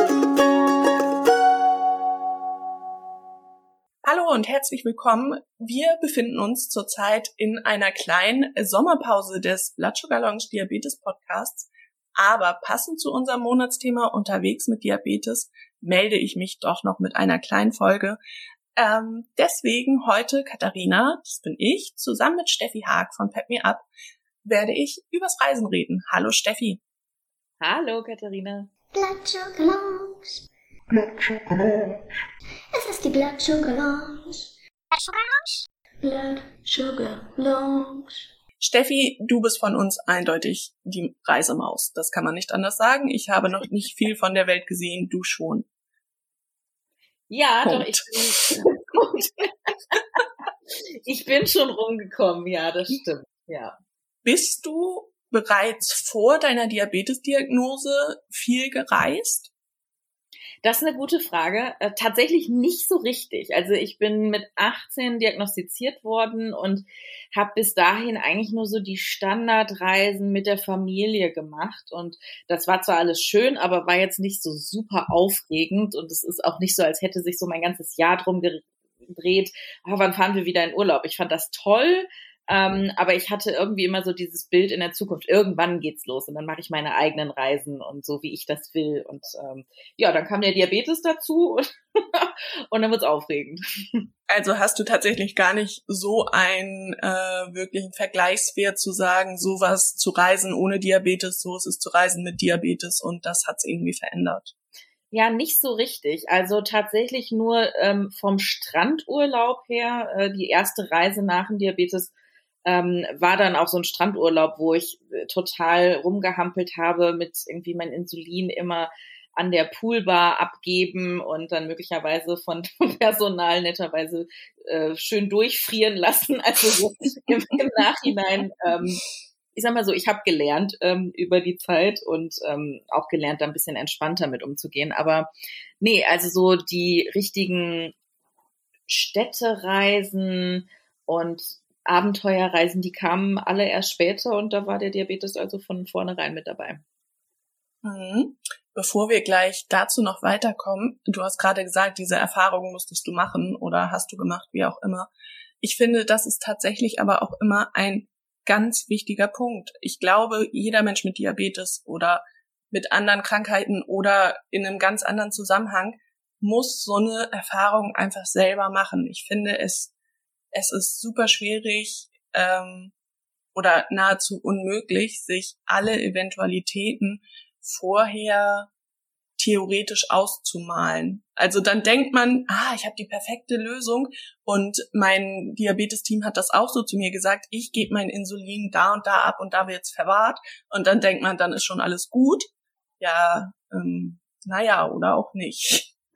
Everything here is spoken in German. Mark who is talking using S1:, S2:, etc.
S1: Hallo und herzlich willkommen. Wir befinden uns zurzeit in einer kleinen Sommerpause des Blood Sugar Lounge Diabetes Podcasts. Aber passend zu unserem Monatsthema unterwegs mit Diabetes melde ich mich doch noch mit einer kleinen Folge. Ähm, deswegen heute, Katharina, das bin ich, zusammen mit Steffi Haag von Pep Me Up, werde ich übers Reisen reden. Hallo Steffi.
S2: Hallo Katharina.
S3: Blood Sugar Lounge. Blood Sugar Lounge. Es ist die Blood Sugar Lounge. Blood Sugar Lounge. Blood Sugar Lounge.
S1: Steffi, du bist von uns eindeutig die Reisemaus. Das kann man nicht anders sagen. Ich habe noch nicht viel von der Welt gesehen, du schon.
S2: Ja, Punkt. doch, ich bin, ich bin schon rumgekommen, ja, das stimmt, ja.
S1: Bist du bereits vor deiner Diabetesdiagnose viel gereist?
S2: Das ist eine gute Frage. Äh, tatsächlich nicht so richtig. Also ich bin mit 18 diagnostiziert worden und habe bis dahin eigentlich nur so die Standardreisen mit der Familie gemacht. Und das war zwar alles schön, aber war jetzt nicht so super aufregend. Und es ist auch nicht so, als hätte sich so mein ganzes Jahr drum gedreht, oh, wann fahren wir wieder in Urlaub. Ich fand das toll, ähm, aber ich hatte irgendwie immer so dieses Bild in der Zukunft. Irgendwann geht's los und dann mache ich meine eigenen Reisen und so, wie ich das will. Und ähm, ja, dann kam der Diabetes dazu und, und dann wird's aufregend.
S1: Also hast du tatsächlich gar nicht so einen äh, wirklichen Vergleichswert zu sagen, sowas zu reisen ohne Diabetes, so ist es zu reisen mit Diabetes und das hat's irgendwie verändert.
S2: Ja, nicht so richtig. Also tatsächlich nur ähm, vom Strandurlaub her, äh, die erste Reise nach dem Diabetes ähm, war dann auch so ein Strandurlaub, wo ich äh, total rumgehampelt habe mit irgendwie mein Insulin immer an der Poolbar abgeben und dann möglicherweise von Personal netterweise äh, schön durchfrieren lassen. Also so im, im Nachhinein, ähm, ich sag mal so, ich habe gelernt ähm, über die Zeit und ähm, auch gelernt, da ein bisschen entspannter mit umzugehen. Aber nee, also so die richtigen Städtereisen und Abenteuerreisen, die kamen alle erst später und da war der Diabetes also von vornherein mit dabei.
S1: Mhm. Bevor wir gleich dazu noch weiterkommen, du hast gerade gesagt, diese Erfahrung musstest du machen oder hast du gemacht, wie auch immer. Ich finde, das ist tatsächlich aber auch immer ein ganz wichtiger Punkt. Ich glaube, jeder Mensch mit Diabetes oder mit anderen Krankheiten oder in einem ganz anderen Zusammenhang muss so eine Erfahrung einfach selber machen. Ich finde, es es ist super schwierig ähm, oder nahezu unmöglich, sich alle Eventualitäten vorher theoretisch auszumalen. Also dann denkt man, ah, ich habe die perfekte Lösung und mein Diabetes-Team hat das auch so zu mir gesagt, ich gebe mein Insulin da und da ab und da wird's verwahrt und dann denkt man, dann ist schon alles gut. Ja, ähm, naja, oder auch nicht.